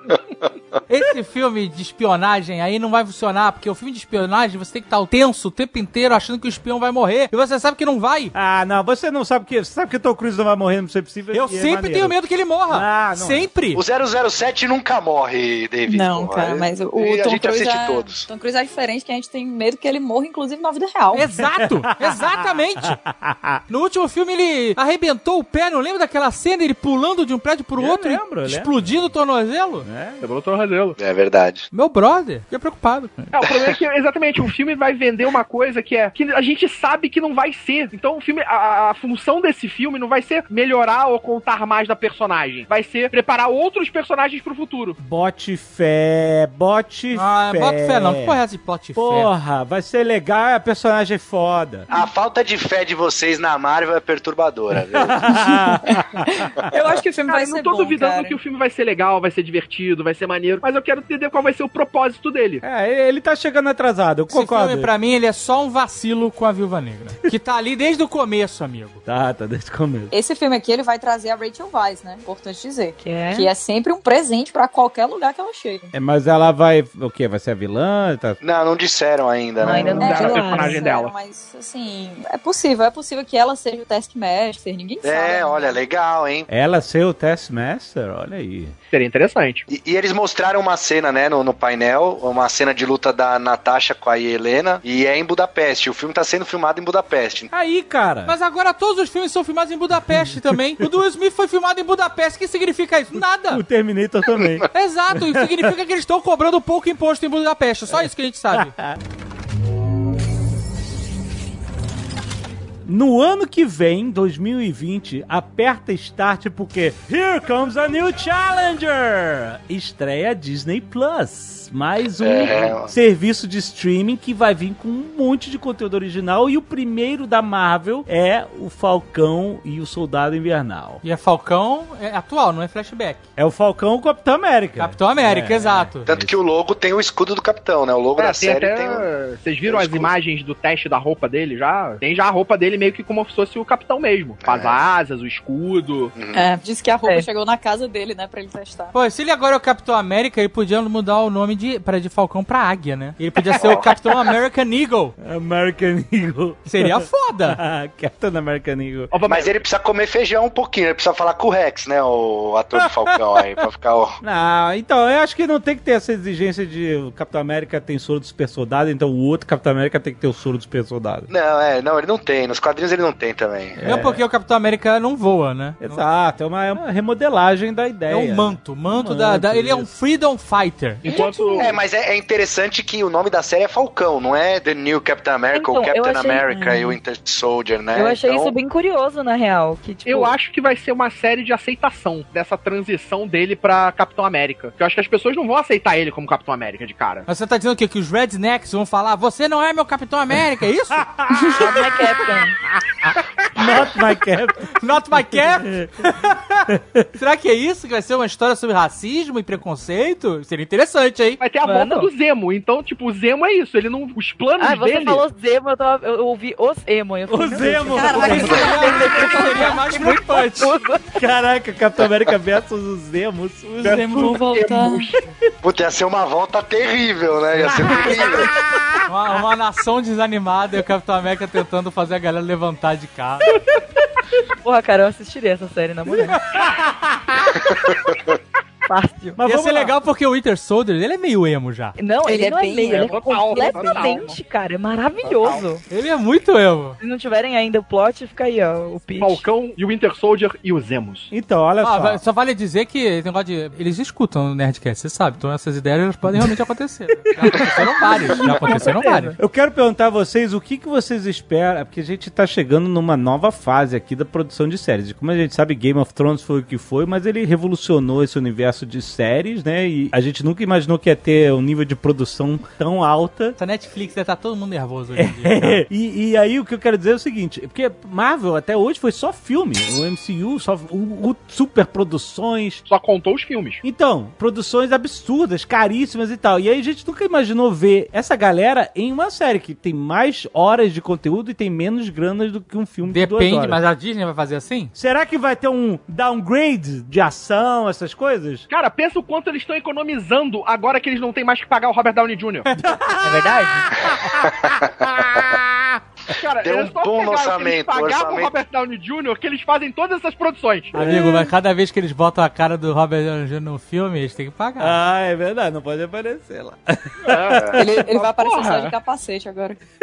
Esse filme de espionagem aí não vai funcionar, porque o filme de espionagem você tem que estar tenso o tempo inteiro achando que o espião vai morrer. E você sabe que não vai. Ah, não, você não sabe que. Você sabe que o Tom Cruise não vai morrer, não sei possível. Eu e é sempre maneiro. tenho medo que ele morra. Ah, não. sempre. O 007 nunca morre, David. Não, Pô, cara, aí- mas o, o e a Tom gente Cruise assiste é... todos. Tom Cruise é diferente, que a gente tem medo que ele morra, inclusive, na vida real. Exato, exatamente. No último filme ele arrebentou o pé, não lembra daquela cena ele pulando de um prédio pro Eu outro, e lembro, eu lembro. explodindo o tornozelo? É, pelo Tom Razelo. É verdade. Meu brother, fiquei preocupado. cara. É, o problema é que, exatamente, o filme vai vender uma coisa que é que a gente sabe que não vai ser. Então, o filme, a, a função desse filme não vai ser melhorar ou contar mais da personagem. Vai ser preparar outros personagens pro futuro. Bote fé, bote Ah, fé. bota fé não. Que porra é essa de plot fé? Porra, vai ser legal, a personagem é foda. A falta de fé de vocês na Marvel é perturbadora, viu? Eu acho que o filme vai Cara, eu ser não tô bom, duvidando cara. que o filme vai ser legal, vai ser divertido, vai ser maneiro, mas eu quero entender qual vai ser o propósito dele. É, ele tá chegando atrasado, eu Esse filme, concordo. pra mim, ele é só um vacilo com a Viúva Negra. Que tá ali desde o começo, amigo. Tá, tá desde o começo. Esse filme aqui, ele vai trazer a Rachel Weisz, né? Importante dizer. Que é? Que é sempre um presente pra qualquer lugar que ela chegue. É, mas ela vai. O quê? Vai ser a vilã? Tá... Não, não disseram ainda, Não, né? ainda não É, dá pra claro, personagem dela. Mas, assim, é possível. É possível que ela seja o Taskmaster. Ninguém sabe. É, né? olha, legal, hein? Ela ser o Taskmaster? Olha aí. Seria interessante. E, e eles mostraram uma cena, né, no, no painel, uma cena de luta da Natasha com a Helena, e é em Budapeste. O filme tá sendo filmado em Budapeste. Aí, cara. Mas agora todos os filmes são filmados em Budapeste também. O do Will Smith foi filmado em Budapeste. O que significa isso? Nada. O Terminator também. Exato. Isso significa que eles estão cobrando pouco imposto em Budapeste. Só isso que a gente sabe. No ano que vem, 2020, aperta start porque Here Comes a New Challenger! Estreia Disney Plus. Mais um É, ó. serviço de streaming que vai vir com um monte de conteúdo original. E o primeiro da Marvel é o Falcão e o Soldado Invernal. E a Falcão é atual, não é flashback. É o Falcão e o Capitão América. Capitão América, É, exato. Tanto que o logo tem o escudo do capitão, né? O logo É, da tem série até- tem um o... Vocês viram tem as escudo. imagens do teste da roupa dele já? Tem já a roupa dele meio que como se fosse o capitão mesmo. Com as É. asas, o escudo. Hum. É, diz que a roupa É. chegou na casa dele, né? Pra ele testar. Pô, se ele agora é o Capitão América, ele podia mudar o nome de, pra, de Falcão pra Águia, né? Ele podia ser o Capitão American Eagle. American Eagle. Seria foda. Capitão American Eagle. Ó, Mas ele precisa comer feijão um pouquinho, ele precisa falar com o Rex, né? O ator do Falcão aí, pra ficar. Ó. Não, então, eu acho que não tem que ter essa exigência de o Capitão América tem soro do super soldado, então o outro Capitão América tem que ter o soro do super soldado. Não, é, não, ele não tem. Nos quadrinhos ele não tem também. Não porque o Capitão América não voa, né? É. Exato, é uma, é uma remodelagem da É ideia. um manto, manto da, da- manto, Ele é um freedom fighter. Enquanto. É, mas é, é interessante que o nome da série é Falcão, não é The New Captain America ou Então, eu Captain achei- America e Winter Soldier, né? Eu achei Então, isso bem curioso, na real. Que, É tipo, Eu acho que vai ser uma série de aceitação dessa transição dele pra Capitão América. Que eu acho que as pessoas não vão aceitar ele como Capitão América de cara. Mas você tá dizendo o quê? Que os rednecks vão falar, você não é meu Capitão América, é isso? Not my captain. Not my cap. Not my cap? Será que é isso? Que vai ser uma história sobre racismo e preconceito? Seria interessante, hein? Vai ter a Mano. volta do Zemo. Então, tipo, o Zemo é isso. Ele não. Os planos Ah, você dele. falou Zemo, eu, tava, eu ouvi os Emo. Eu O falei, meu Deus, Zemo! Aí seria, seria mais preocupante. Caraca, Capitão América versus o Zemo. Os Zemo vou voltar. Puta, ia ser uma volta terrível, né? Ia ser terrível. Uma, uma nação desanimada e o Capitão América tentando fazer a galera levantar de casa. Porra, cara, eu assistiria essa série, na moral. Fácil. Mas Ia vamos ser lá. legal porque o Winter Soldier, ele é meio emo já. Não, ele, Ele é não é bem meio, ele é emo, total, completamente, cara. É maravilhoso. Ele é muito emo. Se não tiverem ainda o plot, fica aí, ó, o pitch. Falcão e o Winter Soldier e os Zemos. Então, olha Ah, va- só. só vale dizer que esse negócio de. Eles escutam o Nerdcast, você sabe. Então essas ideias elas podem realmente acontecer. Já aconteceram vários. Já aconteceram vários. Eu quero perguntar a vocês o que, que vocês esperam, porque a gente tá chegando numa nova fase aqui da produção de séries. E Como a gente sabe, Game of Thrones foi o que foi, mas ele revolucionou esse universo de séries, né? E a gente nunca imaginou que ia ter um nível de produção tão alta. Essa Netflix deve estar todo mundo nervoso hoje em dia. cara. e, e aí o que eu quero dizer é o seguinte, porque Marvel até hoje foi só filme, o MCU, só o, o super produções, Só contou os filmes. então, produções absurdas, caríssimas e tal. E aí a gente nunca imaginou ver essa galera em uma série que tem mais horas de conteúdo e tem menos grana do que um filme de duas Depende, horas. mas a Disney vai fazer assim? Será que vai ter um downgrade de ação, essas coisas? Cara, pensa o quanto eles estão economizando agora É que eles não têm mais que pagar o Robert Downey Jr. É verdade? Cara, Deu era um só bom pegar orçamento, o que eles pagavam orçamento. o Robert Downey Jr., que eles fazem todas essas produções. Amigo, mas cada vez que eles botam a cara do Robert Downey Jr. no filme, eles têm que pagar. Ah, é verdade, não pode aparecer lá. Ele, ele vai aparecer Porra. só de capacete agora.